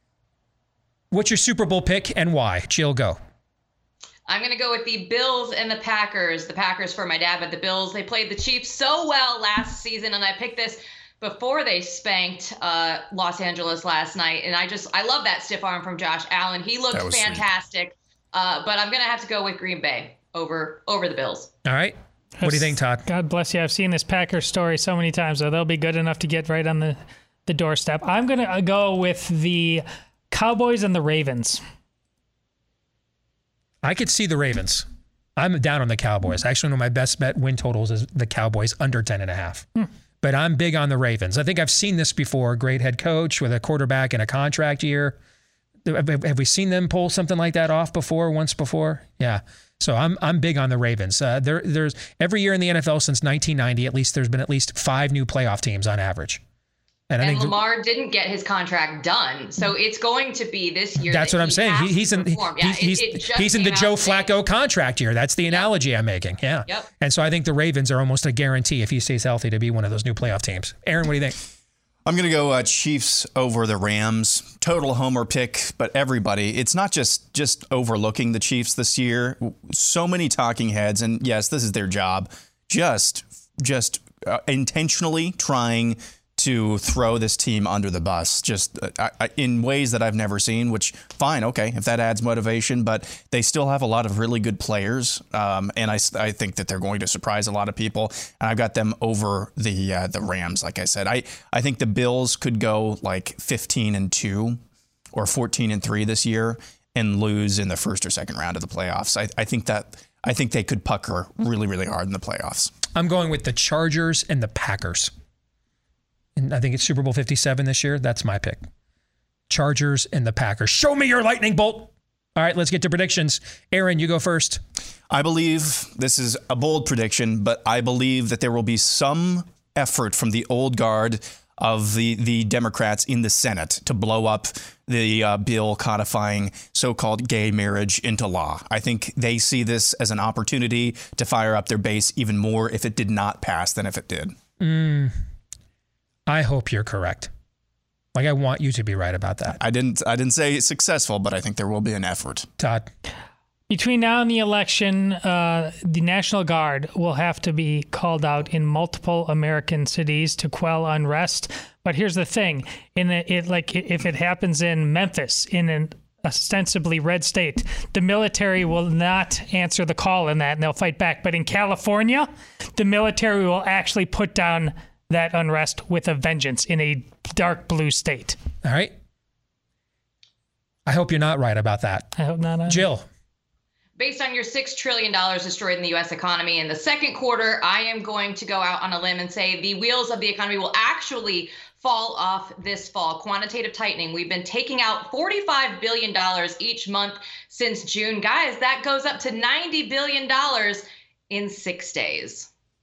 What's your Super Bowl pick and why? Jill, go. I'm going to go with the Bills and the Packers. The Packers for my dad, but the Bills, they played the Chiefs so well last season, and I picked this before they spanked uh, Los Angeles last night. And I just, I love that stiff arm from Josh Allen. He looked That was sweet. fantastic. Uh, but I'm going to have to go with Green Bay over over the Bills. All right. What do you think, Todd? God bless you. I've seen this Packers story so many times, so they'll be good enough to get right on the, the doorstep. I'm going to go with the Cowboys and the Ravens. I could see the Ravens. I'm down on the Cowboys. Actually, one of my best bet win totals is the Cowboys under 10 and a half. But I'm big on the Ravens. I think I've seen this before. Great head coach with a quarterback in a contract year. Have we seen them pull something like that off before, once before? Yeah. So I'm I'm big on the Ravens. Uh, there there's every year in the NFL since 1990, at least there's been at least five new playoff teams on average. And I And think Lamar didn't get his contract done, so it's going to be this year. That's that what I'm saying. He, he's in he- Yeah, he's it- it he's in the Joe out today. Flacco contract year. That's the analogy I'm making. Yeah. Yep. And so I think the Ravens are almost a guarantee if he stays healthy to be one of those new playoff teams. Aaron, what do you think? I'm going to go uh, Chiefs over the Rams. Total homer pick, but everybody, it's not just just overlooking the Chiefs this year. So many talking heads, and yes, this is their job. Just just uh, intentionally trying to throw this team under the bus, just uh, I, in ways that I've never seen. Which fine, okay, if that adds motivation, but they still have a lot of really good players, um, and I, I think that they're going to surprise a lot of people. And I've got them over the uh, the Rams. Like I said, I I think the Bills could go like 15 and two or 14 and three this year and lose in the first or second round of the playoffs. I, I think that I think they could pucker really really hard in the playoffs. I'm going with the Chargers and the Packers. And I think it's Super Bowl 57 this year. That's my pick. Chargers and the Packers. Show me your lightning bolt. All right, let's get to predictions. Aaron, you go first. I believe this is a bold prediction, but I believe that there will be some effort from the old guard of the, the Democrats in the Senate to blow up the uh, bill codifying so called gay marriage into law. I think they see this as an opportunity to fire up their base even more if it did not pass than if it did. Mm, I hope you're correct. Like I want you to be right about that. I didn't I didn't say successful, but I think there will be an effort. Todd. Between now and the election, uh, the National Guard will have to be called out in multiple American cities to quell unrest. But here's the thing: in the, it like if it happens in Memphis, in an ostensibly red state, the military will not answer the call in that, and they'll fight back. But in California, the military will actually put down that unrest with a vengeance in a dark blue state. All right. I hope you're not right about that. I hope not. Jill. Based on your $6 trillion destroyed in the US economy in the second quarter, I am going to go out on a limb and say the wheels of the economy will actually fall off this fall. Quantitative tightening. We've been taking out $45 billion each month since June. Guys, that goes up to $90 billion in six days.